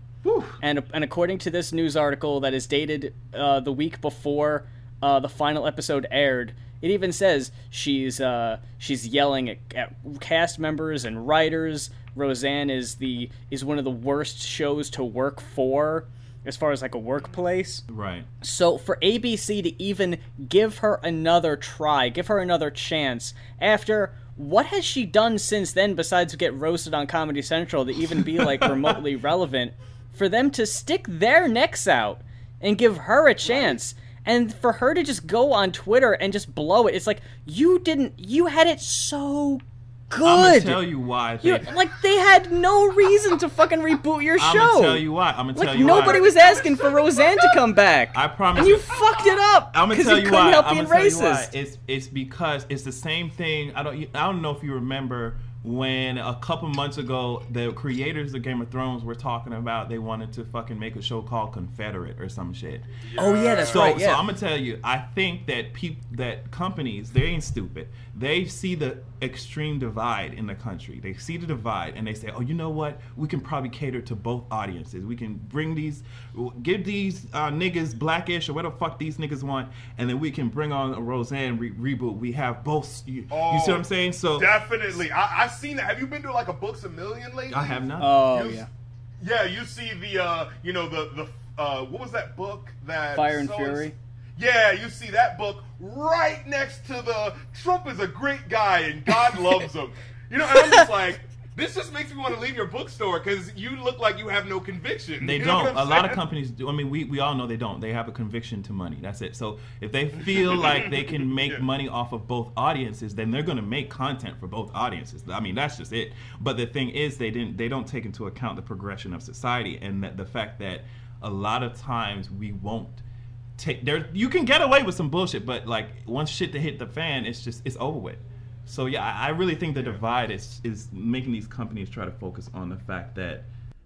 Whew. And, and according to this news article that is dated uh, the week before uh, the final episode aired, it even says she's uh, she's yelling at, at cast members and writers. Roseanne is the is one of the worst shows to work for as far as like a workplace. Right. So for ABC to even give her another try, give her another chance after what has she done since then besides get roasted on Comedy Central to even be like remotely relevant? For them to stick their necks out and give her a chance. And for her to just go on Twitter and just blow it, it's like you didn't. You had it so I'm gonna tell you why. They, like they had no reason to fucking reboot your show. I'm gonna tell you why. I'm gonna tell Like you nobody why. was asking for Roseanne to come back. I promise And you you- fucked it up. I'm gonna tell you you why. help I'm gonna tell you why. It's it's because it's the same thing. I don't I don't know if you remember when a couple months ago the creators of Game of Thrones were talking about they wanted to fucking make a show called Confederate or some shit. Oh yeah, that's So, right. so I'm gonna tell you, I think that peop- that companies they ain't stupid. They see the extreme divide in the country. They see the divide and they say, oh, you know what? We can probably cater to both audiences. We can bring these, give these uh, niggas blackish or whatever the fuck these niggas want, and then we can bring on a Roseanne re- reboot. We have both. You, you see what I'm saying? So Definitely. I, I've seen that. Have you been to like a Books a Million lately? I have not. oh You- yeah. Yeah, you see the uh you know the the uh what was that book that Fire and so- Fury? Yeah, you see that book right next to the Trump is a great guy and God loves him. You know, and I'm just like this just makes me want to leave your bookstore because you look like you have no conviction. They You know don't. A lot of companies do. I mean, we, we all know they don't. They have a conviction to money. That's it. So if they feel like they can make Yeah. money off of both audiences, then they're going to make content for both audiences. I mean, that's just it. But the thing is, they didn't. They don't take into account the progression of society and that the fact that a lot of times we won't take there. You can get away with some bullshit, but like once shit to hit the fan, it's just it's over with. So yeah, I I really think the divide is is making these companies try to focus on the fact that